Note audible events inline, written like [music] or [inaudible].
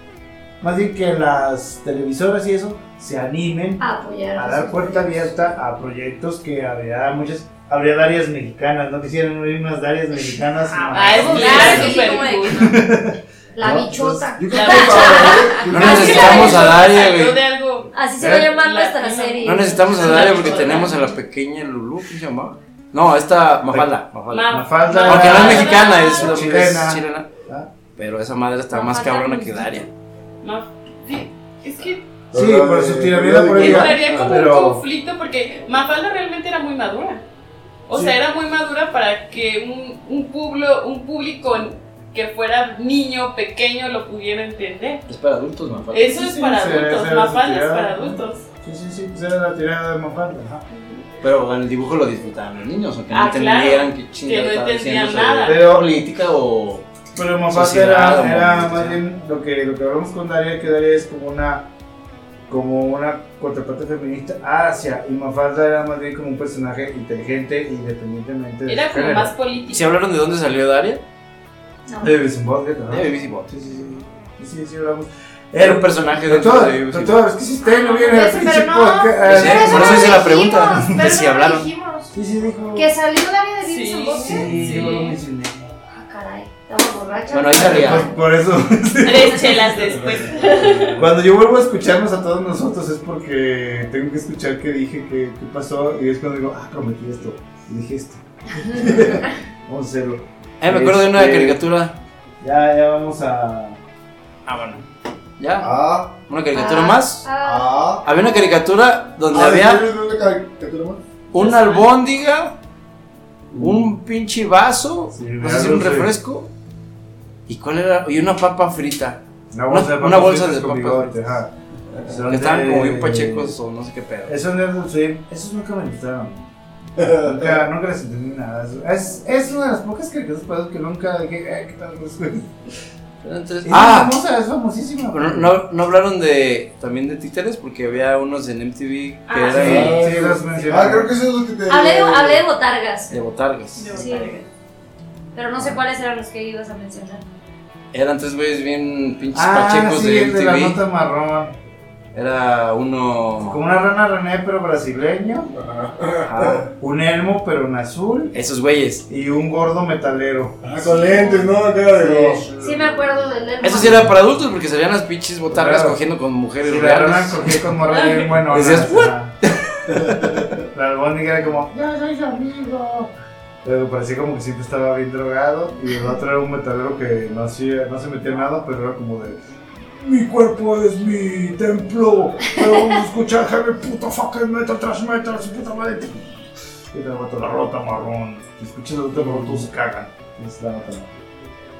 Más bien que las televisoras y eso se animen A apoyar. a dar sus- puerta abierta a proyectos que habría muchas... Habría áreas mexicanas, ¿no? Quisieran oír unas áreas mexicanas. Ah, es maravillosas. pues, Claro, que Sí, sí, como de que no. La No, bichota. Yo creo que [laughs] para- yo No creo que- necesitamos a Daria, Salió güey. Ah, de algo. Así se va a llamar nuestra Latino. serie. Eh, No necesitamos a La Daria porque bichota. tenemos a la pequeña Lulu, ¿qué se llamaba? No, esta Mafalda. Mafalda. Ma- Mafalda. Aunque no es Mafalda. mexicana, es, una- es Chilena. chilena. Ah. Pero esa madre está más Mafalda cabrona Mujica. que Daria. Ma- sí, es que Sí, por su tiramiela por ahí. Entraría como Pero- un conflicto porque Mafalda realmente era muy madura. O sea, era muy madura para que un, un, pueblo, un público que fuera niño, pequeño, lo pudiera entender. Es para adultos, Mafalda. Eso Sí, es sí, para se- adultos, se- Mafalda se- es para adultos. Sí, sí, sí, pues era la tirada de Mafalda. ajá. Pero en el dibujo lo disfrutaban los niños, aunque no Ah, claro, entendieran qué chingada que no estaba entendían diciendo sobre nada. Pero- política o... Pero Mafalda Sociedad, era, era hombre, más sí. bien lo que, lo que hablamos con Daria, que Daria es como una como una contraparte feminista hacia y Mafalda era más bien como un personaje inteligente independientemente de Era su como género. más político. ¿Se hablaron de dónde salió Daria? No. eh, de Bisonbot, ¿no? De Baby Bot. Sí, sí, sí. Sí, sí, sí, hablamos. Era un personaje dentro Doctor, de Baby Bot. doctor, es que si usted no viene al Ah, Pero pinche no, Pues podcast. eh, sí, por eso hice la pregunta, dijimos, de pero si no lo hablaron. dijimos. Sí, sí, dijo. Que salió el área de Simpson Sí, Boxer. sí, yo lo sí. mencioné. Ah, caray, estamos borrachos. Bueno, ahí Pues salía. por eso, Tres chelas después. cuando yo vuelvo a escucharnos a todos nosotros es porque tengo que escuchar qué dije, qué, qué pasó, y es cuando digo, ah, cometí esto, y dije esto. vamos a hacerlo. Eh, me acuerdo de una Este- caricatura. Ya, ya vamos a. Ah, bueno. ¿Ya? Ah, ¿Una caricatura Ah, más? ah, ah. Había una caricatura donde Ah, había... ¿tienes una caricatura más? un albóndiga, un pinche vaso, Mm. Sí, no sé si un sí. refresco. ¿Y cuál era? Y una papa frita. Una Una- una papas bolsa de fritas con papas bigote, fritas. ajá. Son Que estaban de- como bien pachecos o no sé qué pedo. Esos nerds del swing, esos nunca me [laughs] gustaron. Nunca, nunca les entendí nada. Es, es una de las pocas caricaturas que nunca dije, eh, ¿qué tal? los güeyes?" Eran tres- Es Ah, famosa, es famosísima. Ah, pero no, no hablaron de también de títeres porque había unos en MTV que Ah, eran sí. Sí, los mencioné. Ah, creo que eso es lo que te. hablé, de, hablé de botargas, de botargas. No, Sí. vale. pero no sé cuáles eran los que ibas a mencionar. Eh, Eran tres güeyes bien pinches Ah, pachecos sí, de el de la MTV. nota marrón. Era Como uno. una rana René, pero brasileño. Ajá. Un elmo, pero en azul. Esos güeyes. Y un gordo metalero. Ah, con lentes, ¿no? Acá de Sí me acuerdo del Lerma. Eso sí era para adultos porque salían las pinches botargas Claro. cogiendo con mujeres Y la rana reales. cogía con [laughs] morra bien bueno. Decías, [laughs] La albóndiga era como, yo soy su amigo. Pero parecía como que siempre estaba bien drogado. Y el otro era un metalero que no, hacía, no se metía en nada, pero era como de. Mi cuerpo es mi templo. Pero vamos a escuchar heavy puta fucking metal, trash metal, su puta madre. Y la bata la rota marrón. Si escuchas la rota marrón, todos se cagan. Es la rota marrón.